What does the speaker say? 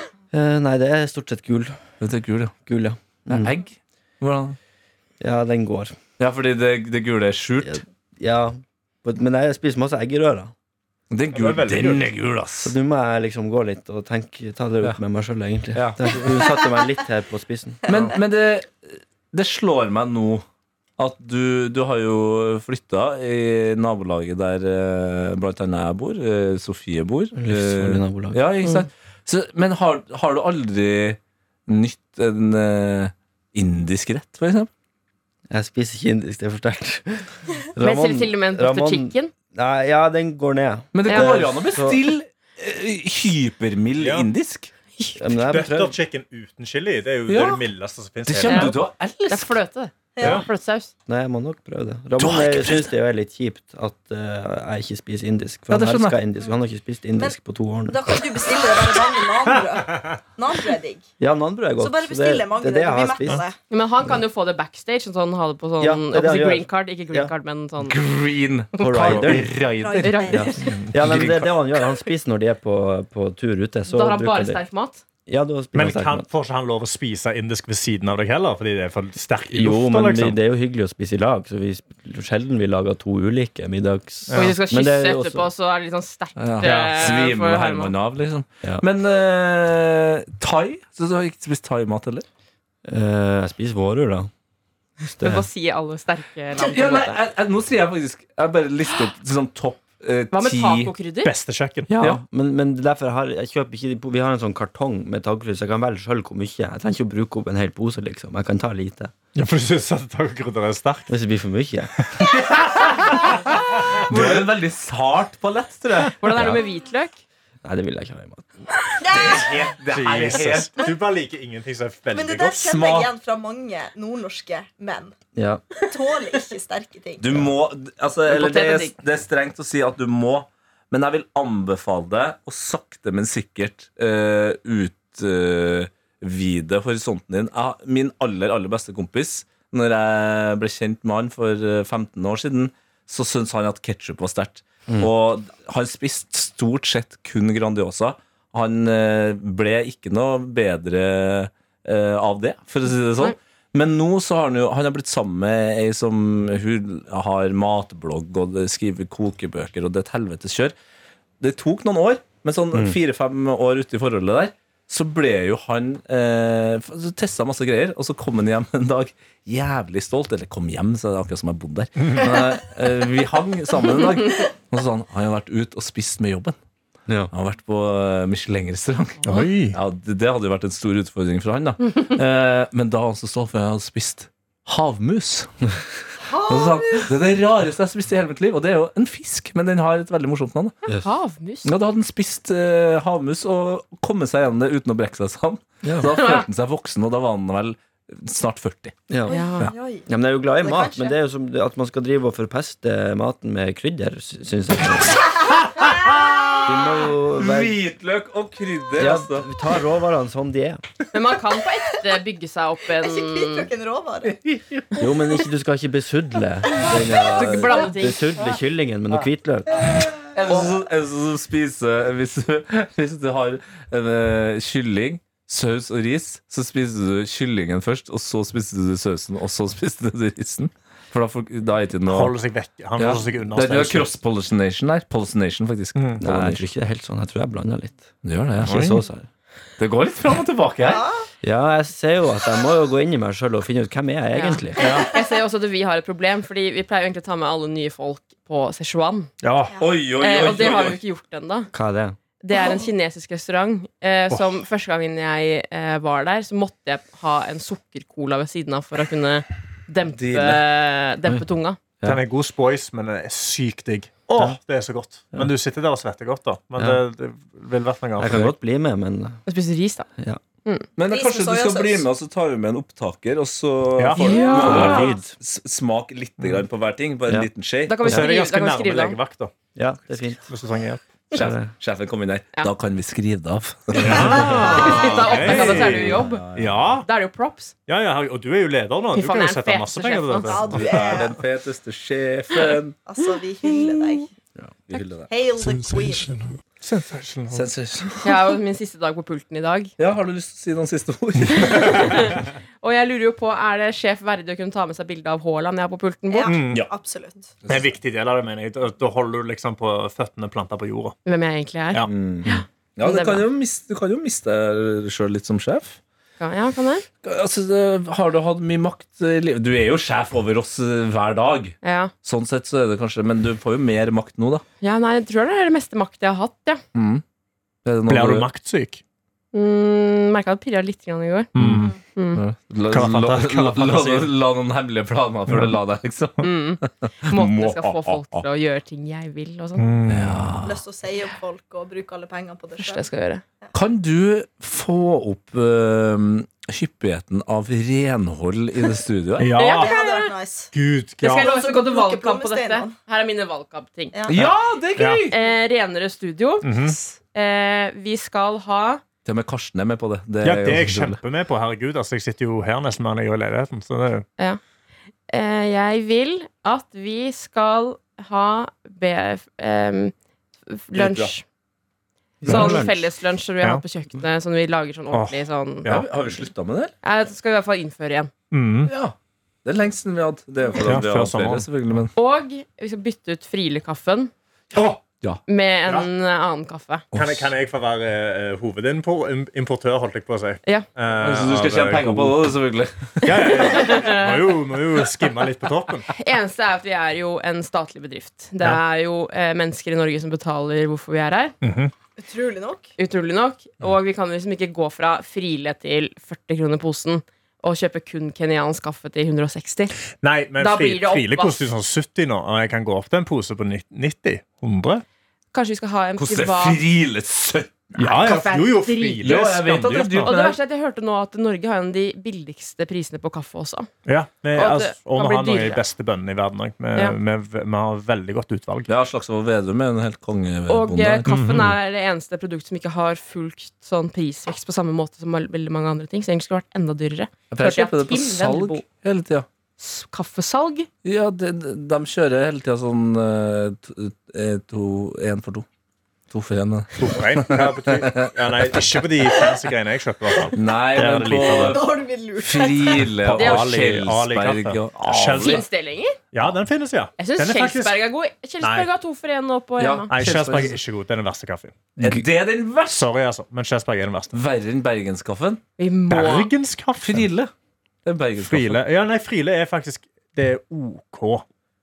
Eh, nei, det er stort sett gul. Det er gul, ja. Gul, ja. Mm. Egg? Hvordan? Ja, den går. Ja, fordi det, det gule er skjult. Ja, men jeg spiser masse eggerører. Den, Ja, gul, det er veldig den gult. er gul, ass! Så nå må jeg liksom gå litt og tenke, ta det Ja. ut med meg sjøl, egentlig. Ja. Det- Du satte meg litt her på spissen. Men, men det, det slår meg nå at du, du har jo flytta i nabolaget der eh, blant annet jeg bor. eh, Sofie bor. Eh, Livsfarlig nabolag. Ja, ikke sant? Så, men har, har du aldri nytt en eh, indisk rett, for eksempel? Jeg spiser ikke indisk, det er for sterkt. Men til, til og med en Dr. Ramon- Chicken. Nei, ja, den går ned. Men det Ja. går jo an å Så- bestille eh, hypermild Ja. indisk. Ja, men jeg har Butter prøvd. chicken uten chili, det er jo det, Ja. er det mildeste som fins. Det kommer Ja. du til å Det er elske. fløte, det. Ja. Fløtesaus. Nei, jeg må nok prøve det. Du har ikke Ramón prøvd syns det er litt kjipt at eh, jeg ikke spiser indisk. For Ja, det han skjønner elsker indisk. Han har ikke spist indisk på to år nå. Da kan du bestille deg bare vanlig nanbrød. Nanbrød er digg. Ja, nanbrød er Så godt. bare det, bestill det deg mange. er det jeg Du har blir mett av spist. det. Men han kan jo få det backstage. Sånn, sånn, ha det på sånn Ja, det er det jeg holdt på å si han gjør. green card. Ikke green Ja. card, men sånn Green På rider. rider. Da Ja, men det er det han gjør. Han spiser når de er på, på tur ute. Så har han bruker bare de- sterk mat. Ja, da spiser Men han sterk kan, mat. får ikke han lov å spise indisk ved siden av deg heller? Fordi det er for sterk i Jo, lufta, men vi, liksom. det er jo hyggelig å spise i lag, så vi sp- sjelden vi lager to ulike middags... Og hvis du skal kysse Men det er jo også- etterpå, så er det litt sånn sterkt. Ja. eh, for Herman. Svimer Herman av, liksom. Ja. Men eh, thai? Så du har ikke spist thaimat heller? Eh, jeg spiser vårrull, da. Men hva sier alle sterke land? på Ja, en nei, måte? jeg, jeg, nå sier jeg faktisk Jeg bare lister opp sånn topp eh, Hva med ti tacokrydder? Beste kjøkken. Ja, Ja. Men, men det er derfor jeg, har, jeg kjøper ikke de po- Vi har en sånn kartong med taggkrydder, så jeg kan velge sjøl hvor mye. Jeg trenger ikke å bruke opp en hel pose, liksom. Jeg kan ta lite. Ja, for du syns at tacokrydder er sterkt? Hvis det blir for mye. Det er en veldig sart palett, tror jeg. Hvordan er det med hvitløk? Nei, det vil jeg ikke ha i mat. Det er Jesus. Du bare liker ingenting som er Men det der veldig godt. kjenner Smak. jeg igjen fra mange nordnorske menn. Ja. Tåler ikke sterke ting. Du må altså, eller potet det, er, er digg. det er strengt å si at du må, Men jeg vil anbefale deg å sakte, men sikkert eh, utvide horisonten din. Jeg, min aller, aller beste kompis, når jeg ble kjent med han for eh, 15 år siden, så syntes han at ketsjup var sterkt. Og han spiste stort sett kun Grandiosa. Han eh, ble ikke noe bedre eh, av det, for å si det sånn. Men nå så har han jo Han har blitt sammen med ei som Hun har matblogg og det- skriver kokebøker og det er et helvetes kjør. Det tok noen år, men sånn fire-fem år ute i forholdet der, så ble jo han eh, Så testa masse greier, og så kom han hjem en dag jævlig stolt. Eller kom hjem, så er det akkurat som jeg bodde der. Men, eh, vi hang sammen en dag, og så sa han han har vært ute og spist med jobben. Ja. Han har vært på eh, Michelin-restaurant. Oi. Ja, det, det hadde jo vært en stor utfordring for han, da. Eh, men da var han så stolt, for jeg hadde spist havmus. Og så sa han, Det er det rareste jeg har spist i hele mitt liv, og det er jo en fisk, men den har et veldig morsomt navn. da. Havmus. Ja, da hadde han spist eh, havmus og kommet seg gjennom det uten å brekke seg sammen. Så Da følte han seg voksen, og da var han vel snart 40. Ja. Ja. Oi. Ja, men Jeg er jo glad i Det mat, kan skje. men det er jo som det- at man skal drive og forpeste maten med krydder, sy- syns jeg. De må jo være Hvitløk og krydder, ja, Ta råvarene som de er. Men man kan på ekte bygge seg opp Er ikke en hvitløk en råvare? Jo, men ikke, du skal ikke besudle denne, blande ting. besudle kyllingen med noe hvitløk. En som, en som spiser hvis, du- hvis du har en, eh, kylling, saus og ris, så spiser du kyllingen først, og så spiser du sausen, og så spiser du risen. For da, får, da er det ikke noe Holder seg vekk. Han Ja. holder seg unna. Det er, det er stausen. cross-pollination der. Pollination, faktisk. Mm. Nei, jeg tror ikke det er helt sånn. Jeg tror jeg blander litt. Det gjør det. Ikke ja. sås her. Det går litt fram og tilbake her. Ja, jeg ser jo at jeg må jo gå inn i meg sjøl og finne ut hvem jeg er egentlig. Jeg ser også at vi har et problem, Fordi vi pleier jo egentlig å ta med alle nye folk på Sichuan. Ja. Oi, oi, oi, Eh, og det oi, har vi oi. jo ikke gjort ennå. Hva er det? Det er en kinesisk restaurant eh, som første gangen jeg eh, var der, så måtte jeg ha en sukkercola ved siden av for å kunne dempe, dempe tunga. Den er god spoils, men den er sykt digg. Åh, det er så godt. Men du sitter der og svetter godt, da. Men Ja. det, det vil vært noe Jeg annet. kan for deg. godt bli med, men Og spise ris, da. Men Ris med kanskje du skal soyasaus. bli med, og så tar vi med en opptaker, og så Ja. får du Ja. får du Lyd. s- smak lite grann på hver ting. Bare en Ja. liten skje. Da kan vi Så er det skrive, da ganske kan vi nærme skrive det. legevakt, da. ja, det er fint. Hvis du trenger hjelp. Sjef, sjefen kom inn der. Ja. Da kan vi skrive det av. Litt av opplegget av at det er jo jobb. Ja, Da er det jo props. ja, ja, herregud. og du er jo leder nå. Fy faen, Du kan jo jeg er sette fet masse som penger sjef, altså. til dette. Ja, du Er er den feteste sjefen. Altså, vi hyller deg. Vi hyller deg. Hail the queen. Jeg har jo min siste dag på pulten i dag. Ja, har du lyst til å si noen siste ord? Og jeg lurer jo på, er det sjef verdig å kunne ta med seg bilde av Haaland jeg har på pulten Ja, bort? Mm. Ja. absolutt. Det er en viktig del av det, mener jeg. Da- Da holder du liksom på føttene planta på jorda. Hvem jeg egentlig er? Ja. Mm. Ja, Det du er kan bra. jo miste, du kan jo miste deg sjøl litt som sjef. Kan- Ja, kan jeg? Altså, det, har du hatt mye makt eh, i livet? Du er jo sjef over oss eh, hver dag. Ja. Sånn sett så er det kanskje Men du får jo mer makt nå, da. ja, nei, jeg tror det er det meste makt jeg har hatt, ja. Er det noe Blir du maktsyk? Mm, Merka det pirra litt grann i går. Ja. La, Kan jeg la, fanta- la, kan jeg la, fantasere? la noen hemmelige planer før du la deg, liksom. Mm. Måten jeg skal få folk til å gjøre ting jeg vil, og sånn. Mm. Lyst til å si opp folk og bruke alle pengene på det Første jeg selv. skal gjøre. Kan du få opp eh, hyppigheten av renhold i det studioet? Ja, Det hadde vært nice. gud. Det skal jeg Ja. love, jeg skal gå til valgkamp på dette. Plukke Her er mine valgkampting. Ja. det er gøy! Eh, renere studio. Mhm. Eh, vi skal ha Til og med Karsten er med på det. Ja, det er jeg jo utrolig. kjempemed på. Herregud, altså, jeg sitter jo her nesten mer enn jeg gjør i leiligheten. Så det er jo eh, Jeg vil at vi skal ha BF, eh, f- lunsj. Sånn Lunsj. felleslunsj som vi Ja. har på kjøkkenet. Som vi lager sånn Åh. ordentlig sånn. Ja. Ja, har vi slutta med det? Jeg skal i hvert fall innføre igjen. mm. Ja. Det er lengst siden vi har hatt det. Er fordi Ja, vi før har hatt sommeren. flere, selvfølgelig, men Og vi skal bytte ut Friele-kaffen ja. med en annen kaffe. kan, jeg- kan jeg få være eh, hovedimportør, holdt jeg på å si. Ja. Eh, Så du skal av, tjene eh, penger på det, selvfølgelig. Ja, ja, ja. Må, jo, må jo skimme litt på toppen. Eneste er at vi er jo en statlig bedrift. Det Ja. er jo eh, mennesker i Norge som betaler hvorfor vi er her. Utrolig nok. Utrolig nok. Og vi kan liksom ikke gå fra Friele til 40 kroner posen og kjøpe kun kenyansk kaffe til 160. Nei, men Da fri, blir det oppvask. Friele koster jo sånn 70 nå, og jeg kan gå opp til en pose på 90? 100? Kanskje vi skal ha en Hvordan er privat Friele 70 Ja, ja. Jo, jo, frilig. Jo, jeg vet at det er dyrt. Og det verste er at jeg hørte nå at Norge har en av de billigste prisene på kaffe også. Ja, vi, Og altså, det og kan vi bli har noen av de dyrere. beste bøndene i verden òg. Vi, Ja. vi, vi har veldig godt utvalg. Ja, Slagsvold Vedum er en helt Og eh, kongebonde. kaffen er det eneste produktet som ikke har fulgt sånn prisvekst på samme måte som mal- veldig mange andre ting. Så egentlig skulle det vært enda dyrere. Jeg pleier å hørte kjøpe jeg det på til salg Vennebo. hele tida. S- Kaffesalg? Ja, de, de, de kjører hele tida sånn eh, t- eh, to- én for to. To for én. da. Torrein. Ja, betyr- ja, nei, ikke på de fancy greiene jeg kjøper. i hvert fall. Nei, Det er men det lite på Da har du blitt lurt. Friele På og Ali- Kjelsberg Ali-kaffe. og Kjelsberg. Ali. Fins det lenger? Ja, den finnes, ja. Jeg syns Den er faktisk- Kjelsberg er god. Kjelsberg har to for én nå på Ja. Rema. Nei, Kjelsberg er ikke god. Det er den verste kaffen. Er det den verste? Sorry, altså, men Kjelsberg er den verste. Verre enn bergenskaffen? Vi må Bergenskaffe? Friele. Det er bergenskaffen. Friele. Ja, nei, Friele er faktisk Det er OK.